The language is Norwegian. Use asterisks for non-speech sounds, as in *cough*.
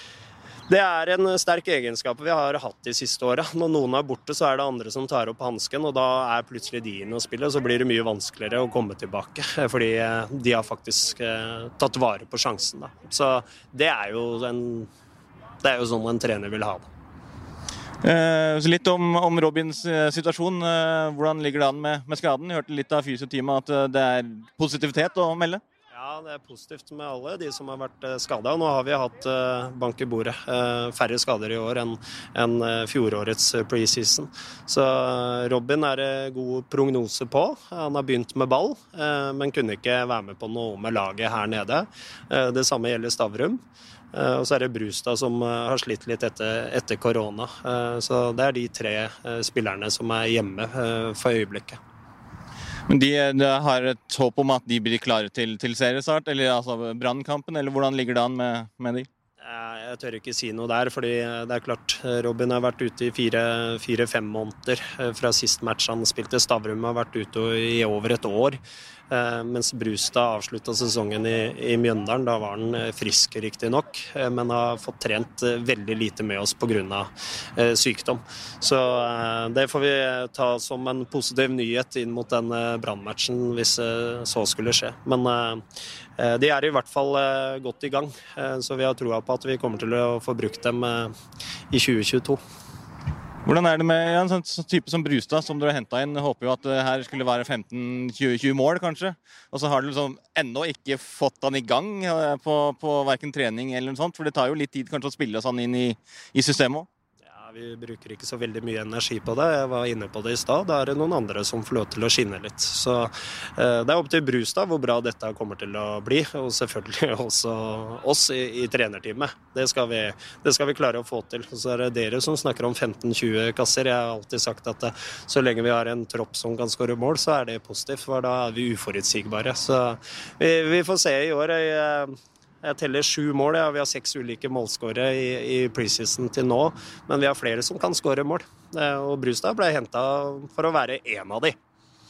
det er en sterk egenskap vi har hatt de siste åra. Når noen er borte, så er det andre som tar opp hansken, og da er plutselig de inne og spiller. Så blir det mye vanskeligere å komme tilbake, fordi eh, de har faktisk eh, tatt vare på sjansen. Da. Så det er en, det er jo sånn en trener vil ha det. Eh, litt om, om, Robins eh, situasjon. Eh, hvordan ligger det an med, med skaden? Jeg hørte litt av fysioteamet at det er positivitet å melde? Ja, det er positivt med alle de som har vært eh, skada. Nå har vi hatt eh, bank i bordet. Eh, færre skader i år enn fjorårets preseason. Så Robin er det god prognose på. Han har begynt med ball, men kunne ikke være med på noe med laget her nede. Det samme gjelder Stavrum. Og så er det Brustad som har slitt litt etter, korona. Så det er de tre spillerne som er hjemme for øyeblikket. Men de, de, har et håp om at de blir klare til, til seriestart, eller altså Brannkampen, eller hvordan ligger det an med, med de? Jeg tør ikke si noe der, fordi det er klart Robin har vært ute i fire-fem fire, måneder eh, fra sist match han spilte. Stavrum har vært ute i over et år. Eh, mens Brustad avslutta sesongen i, i, Mjøndalen. Da var han eh, frisk, riktignok, eh, men har fått trent veldig lite med oss pga. sykdom. Så det får vi ta som en positiv nyhet inn mot den brannmatchen, hvis så skulle skje. Men de er i hvert fall godt i gang, så vi har troa på at vi kommer til å få brukt dem i 2022. Hvordan er det med en sånn type som Brustad, som dere har henta inn? Håper jo at det her skulle være 15-20 mål, kanskje. Og så har du liksom ennå ikke fått han i gang eh, på, på verken trening eller noe sånt. For det tar jo litt tid kanskje å spille han inn i, i systemet òg vi bruker ikke så veldig mye energi på det. Jeg var inne på det i stad. Da er det noen andre som får lov til å skinne litt. Så eh, det er opp til Brustad hvor bra dette kommer til å bli. Og selvfølgelig *laughs* også oss i, i trenerteamet. Det skal, vi, det skal, vi, klare å få til. Så er det dere som snakker om 15-20 kasser. Jeg har alltid sagt at eh, så lenge vi har en tropp som kan skåre mål, så er det positivt. For da er vi uforutsigbare. Så vi, vi får se i år. Jeg, Jeg teller sju mål. Ja. Vi har seks ulike målskårere i, i preseason til nå, men vi har flere som kan skåre mål. Eh, og Brustad ble henta for å være én av de.